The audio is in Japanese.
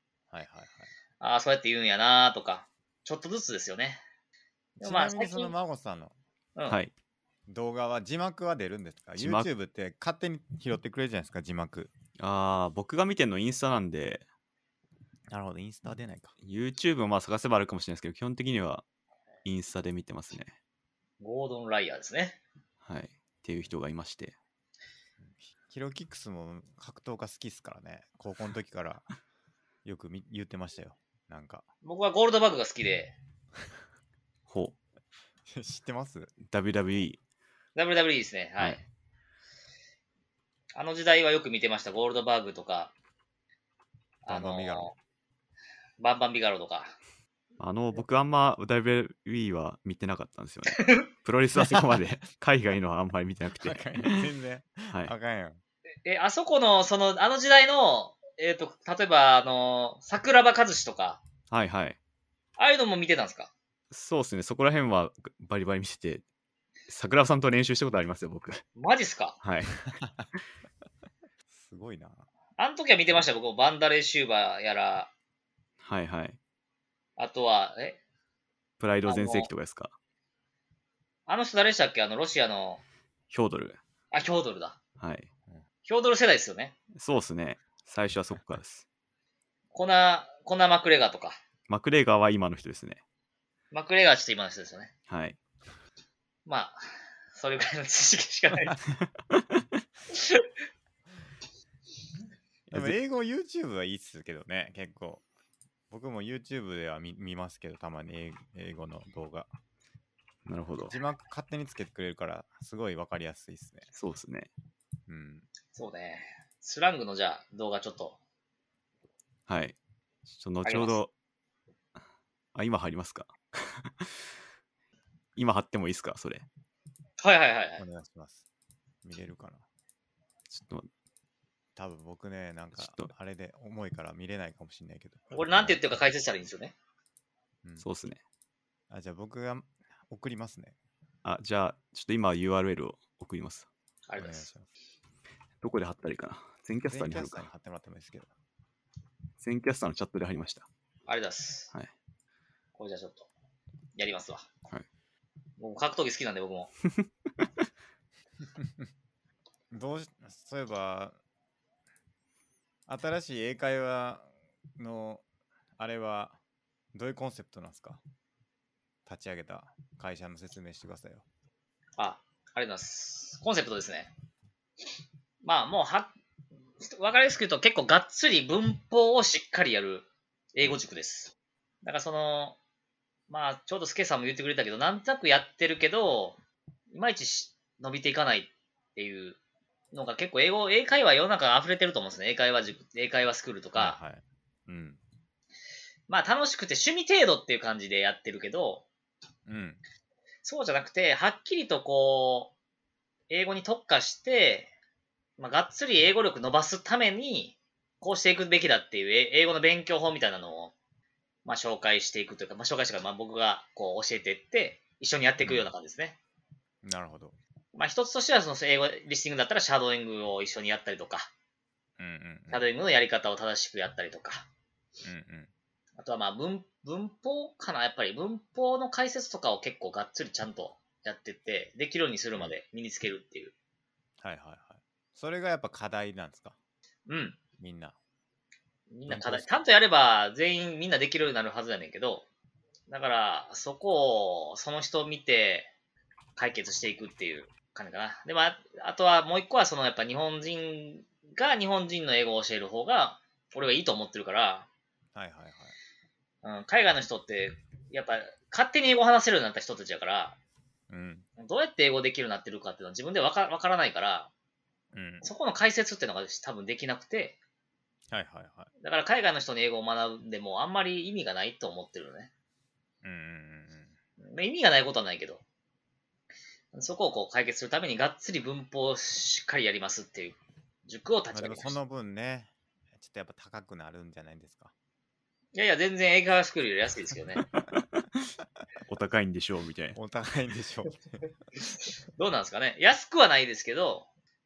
はいはいはいああ、そうやって言うんやなーとか、ちょっとずつですよね。でちもまあなみにその最近孫さんのうん。はい。動画は字幕は出るんですか字幕 ?YouTube って勝手に拾ってくれるじゃないですか字幕ああ、僕が見てるのインスタなんで、なるほどインスタは出ないか YouTube もまあ探せばあるかもしれないですけど、基本的にはインスタで見てますね。ゴードン・ライアーですね。はい。っていう人がいまして。ヒロキックスも格闘家好きっすからね高校の時からよくみ言ってましたよなんか 僕はゴールドバッグが好きで、ほ知ってますう。WWE。 WWE ですね。はい。はいあの時代はよく見てました。ゴールドバーグとか、バンバンビガローバンバンビガロとか。あの、僕あんま WWE は見てなかったんですよね。 プロレスはそこまで、 海外のはあんまり見てなくて。あかんよ全然はい。あかんよえ、あそこの、その、あの時代の、えっ、と、例えば、あの、桜庭和志とか、はいはい。ああいうのも見てたんですかそうですね、そこら辺はバリバリ見せて、桜庭さんと練習したことありますよ、僕。マジっすかはい。すごいなあの時は見てました。僕もバンダレーシューバーやら、はいはい。あとは、え、プライド全盛期とかですか。あの人誰でしたっけあの、ロシアの、ヒョードル。あ、ヒョードルだ。はい。ヒョードル世代ですよね。そうですね。最初はそこからです。コナ、コナ・マクレガーとか。マクレーガーは今の人ですね。マクレガーはちょっと今の人ですよね。はい。まあ、それぐらいの知識しかない。でもぜ英語 YouTube はいいっすけどね結構僕も YouTube では見見ますけどたまに英英語の動画なるほど字。幕勝手につけてくれるからすごいわかりやすいっすねそうですね。うんそうね。スラングのじゃあ動画ちょっと。はい。ちょっと後ほど、あ、今入りますか。 今貼ってもいいですか、それ。はいはいはいはい。お願いします見れるかなちょっと多分僕ね、なんかちょっと、あれで重いから見れないかもしれないけど。俺なんて言ってるか解説したらいいんですよね。うんそうですね。あ、じゃあ僕が送りますね。あ、じゃあ、ちょっと今 URL を送ります。ありおがと願いうございます。します。どこで貼ったらいいかな。全キャスターに貼全キャるスターにか。貼ってもらってもいいですけど。全キャスターのチャットで貼りました。ありがとうございます。はい。これじゃあちょっと、やりますわ。はい。もう格闘技好きなんで僕も。どうし、そういえば、新しい英会話の、あれは、どういうコンセプトなんですか立ち上げた会社の説明してくださいよ。あ、ありがとうございます。コンセプトですね。まあもうは、わかりやすく言うと結構がっつり文法をしっかりやる英語塾です。だからその、まあちょうどスケさんも言ってくれたけど、なんとなくやってるけど、いまいちし伸びていかないっていうのが結構英語、英会話世の中溢れてると思うんですね。英会話塾、英会話スクールとか。はいはい。うん。まあ楽しくて趣味程度っていう感じでやってるけど、うん。そうじゃなくて、はっきりとこう、英語に特化して、まあ、がっつり英語力伸ばすために、こうしていくべきだっていうえ英語の勉強法みたいなのを、まあ、紹介していくというか、まあ、紹介してから、まあ、僕がこう教えていって、一緒にやっていくような感じですね。なるほど。まあ、一つとしては、その英語リスティングだったら、シャドーイングを一緒にやったりとか、うんうんシャドーイングのやり方を正しくやったりとか、うん。うんうん。あとはまあ文、文法かなやっぱり文法の解説とかを結構がっつりちゃんとやってって、できるようにするまで身につけるっていう。はいはいはい。それがやっぱ課題なんですかうん。みんな。みんな文法で課題。すちゃんとやれば全員みんなできるようになるはずやねんけど、だから、そこを、その人を見て解決していくっていう感じかな。で、まあ、あとはもう一個は、そのやっぱ日本人が日本人の英語を教える方が、俺はいいと思ってるから、はいはいはい。うん、海外の人って、やっぱ、勝手に英語話せるようになった人たちやから、うん。どうやって英語できるようになってるかっていうのは自分でわかわからないから、うん。そこの解説っていうのが多分できなくて、はいはいはい。だから海外の人に英語を学んでもあんまり意味がないと思ってるのね。うんうんうんまあ意味がないことはないけど、そこをこう解決するためにがっつり文法をしっかりやりますっていう塾をうん。立まあちで上もげまそした。の分ね、ちょっとやっぱ高くなるんじゃないですか。いやいや、全然英会話スクールより安いですけどね。 お高いんでしょうみたいな。お互いでしょう。 どうなんですかね。安くはないですけど、